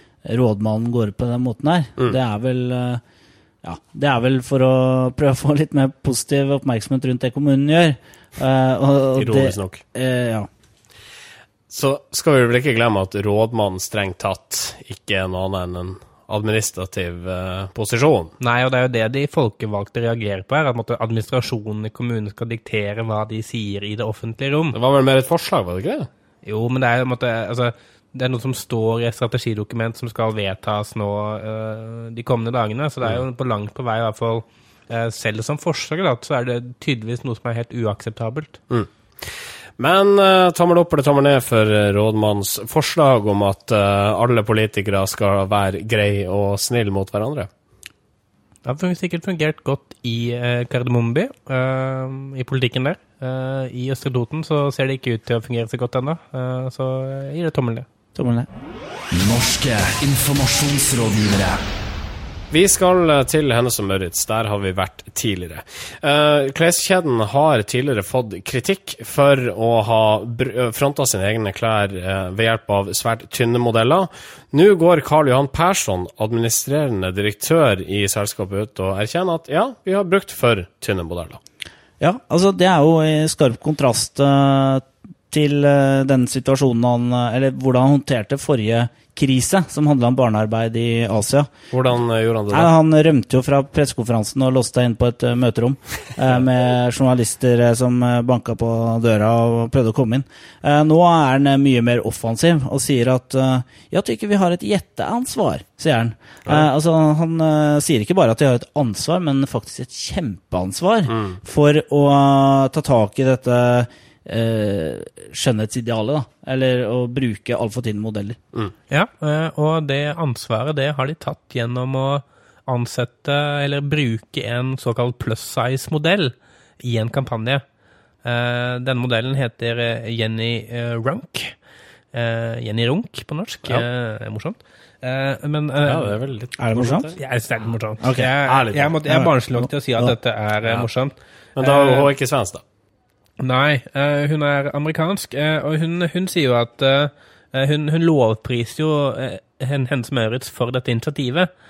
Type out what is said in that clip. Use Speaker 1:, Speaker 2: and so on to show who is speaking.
Speaker 1: rådmannen går ut på den måten her. Det er vel eh, ja, det er vel for å prøve å få litt mer positiv oppmerksomhet rundt det kommunen gjør. Uh, og, og
Speaker 2: Ironisk
Speaker 1: det,
Speaker 2: nok.
Speaker 1: Uh, ja.
Speaker 2: Så skal vi vel ikke glemme at rådmannen strengt tatt ikke er noe annet enn en administrativ uh, posisjon.
Speaker 3: Nei, og det er jo det de folkevalgte reagerer på her, at måtte, administrasjonen i kommunen skal diktere hva de sier i det offentlige rom.
Speaker 2: Det var vel mer et forslag, var det ikke det?
Speaker 3: Jo, men det er jo en måte, altså, det er noe som står i et strategidokument som skal vedtas nå øh, de kommende dagene, så det er jo på langt på vei i hvert fall, øh, selv som forslag, da, så er det tydeligvis noe som er helt uakseptabelt.
Speaker 2: Men uh, tommel opp eller tommel ned for uh, rådmannens forslag om at uh, alle politikere skal være greie og snille mot hverandre.
Speaker 3: Det har sikkert fungert godt i uh, Kardemommeby, i politikken der. I Østre Toten så ser det ikke ut til å fungere så godt ennå, så jeg gir det tommel ned.
Speaker 1: Tommel ned.
Speaker 4: Norske informasjonsrådgivere.
Speaker 2: Vi skal eh, til Hennes og Møritz. Der har vi vært tidligere. Uh, kleskjeden har tidligere fått kritikk for å ha eh, fronta sine egne klær uh, ved hjelp av svært tynne modeller. Nå går Karl Johan Persson, administrerende direktør i selskapet, ut og erkjenner at ja, vi har brukt for tynne modeller.
Speaker 1: Ja, altså det er jo i skarp kontrast uh, til den situasjonen han Eller hvordan han håndterte forrige krise som handla om barnearbeid i Asia.
Speaker 2: Hvordan eh, gjorde han det? da?
Speaker 1: Han rømte jo fra pressekonferansen og låste seg inn på et møterom med journalister som banka på døra og prøvde å komme inn. nå er han mye mer offensiv og sier at jeg tykker vi har et gjetteansvar, sier han. altså, han sier ikke bare at de har et ansvar, men faktisk et kjempeansvar mm. for å ta tak i dette eh, skjønnhetsidealet, da. Eller å bruke altfor tynne modeller.
Speaker 3: Mm. Ja, eh, og det ansvaret det har de tatt gjennom å ansette eller bruke en såkalt plus size-modell i en kampanje. Eh, denne modellen heter eh, Jenny Runk. Jenny Runk på norsk. Ja. morsomt. Men,
Speaker 2: ja, det er vel litt
Speaker 1: Er det morsomt?
Speaker 3: Ja, det er morsomt.
Speaker 1: Okay.
Speaker 3: Jeg, jeg, jeg, jeg, er barnslig nok til å si at dette er ja. morsomt.
Speaker 2: Men da er hun ikke svensk, da?
Speaker 3: Nei, uh, hun er amerikansk, uh, og hun, hun, sier jo at uh, hun, hun, lovpriser jo Hennes Maurits for dette initiativet.